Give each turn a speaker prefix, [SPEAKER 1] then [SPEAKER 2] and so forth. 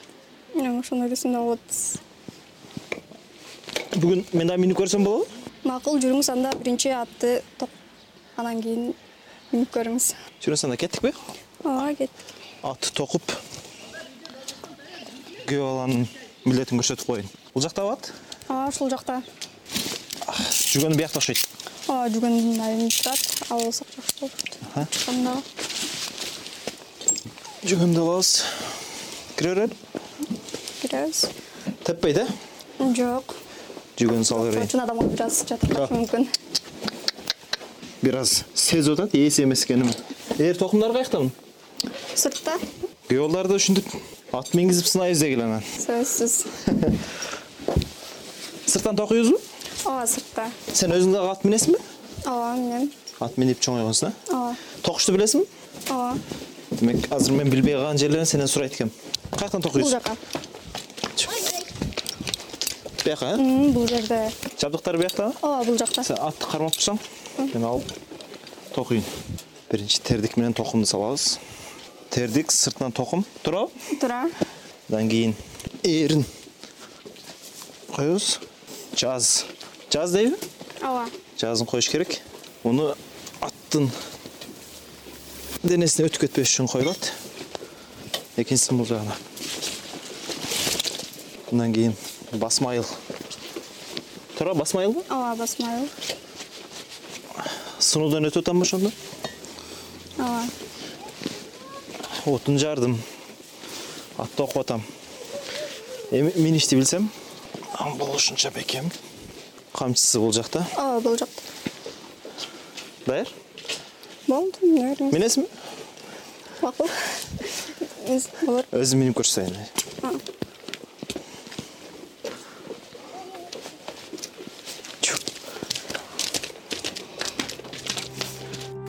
[SPEAKER 1] Э, ошондой эле сынап алат
[SPEAKER 2] бүгүн мен дагы минип көрсөм болобу
[SPEAKER 1] макул жүрүңүз анда биринчи атты топ анан кийин минип көрүңүз
[SPEAKER 2] жүрүңүз анда кеттикпи
[SPEAKER 1] ооба кеттик
[SPEAKER 2] атты токуп күйөө баланын билетин көрсөтүп коеюн бул жактабы ат
[SPEAKER 1] ооба ушул жакта
[SPEAKER 2] жүргөнү биякта окшойт
[SPEAKER 1] ооба жүгөн айылында турат ала алсак жакшы болот
[SPEAKER 2] Аха.
[SPEAKER 1] анда
[SPEAKER 2] жүгөмдү алабыз кире берели
[SPEAKER 1] киребиз
[SPEAKER 2] теппейт э
[SPEAKER 1] жок
[SPEAKER 2] жүгөнү сала берейин
[SPEAKER 1] чын адамга бир аз жатыркашы мүмкүн
[SPEAKER 2] бир аз сезип атат ээси эмес экенин ээр токумдар каякта мунун
[SPEAKER 1] сыртта
[SPEAKER 2] күйөө балдарды ушинтип ат мингизип сынайбыз дегиле анан
[SPEAKER 1] сөзсүз
[SPEAKER 2] сырттан токуйбузбу
[SPEAKER 1] ооба сыртта
[SPEAKER 2] сен өзүң дагы ат минесиңби
[SPEAKER 1] ооба менем
[SPEAKER 2] ат минип чоңойгонсуң э
[SPEAKER 1] ооба
[SPEAKER 2] токушту билесиңби
[SPEAKER 1] ооба
[SPEAKER 2] демек азыр мен билбей калган жерлерин сенден сурайт экенмин каяктан
[SPEAKER 1] бул
[SPEAKER 2] токуйсуз
[SPEAKER 1] жака
[SPEAKER 2] бияка э
[SPEAKER 1] М, бул жерде
[SPEAKER 2] жабдыктар биякта
[SPEAKER 1] ооба бул жакта
[SPEAKER 2] сен атты кармап турсаң мен алып токуйюн биринчи тердик менен токумду салабыз тердик сыртынан токум туурабы
[SPEAKER 1] тура
[SPEAKER 2] андан кийин ээрин коебуз жаз жаз дейби
[SPEAKER 1] ооба
[SPEAKER 2] жазын коюш керек муну аттын денесине өтүп кетпеш үчүн коюлат экинчисин бул жагына мындан кийин басмайыл туура басмайылбы
[SPEAKER 1] ооба басмайыл
[SPEAKER 2] сынуудан өтүп атамбы ошондо
[SPEAKER 1] ооба
[SPEAKER 2] отун жардым атты окуп атам эми мен ишти билсем ам бул ушунча бекем камчысы бул жакта
[SPEAKER 1] ооба бул жакта
[SPEAKER 2] даяр
[SPEAKER 1] болду наверное
[SPEAKER 2] менесиңби
[SPEAKER 1] макул Биз болор
[SPEAKER 2] өзүм минип көрсөтайын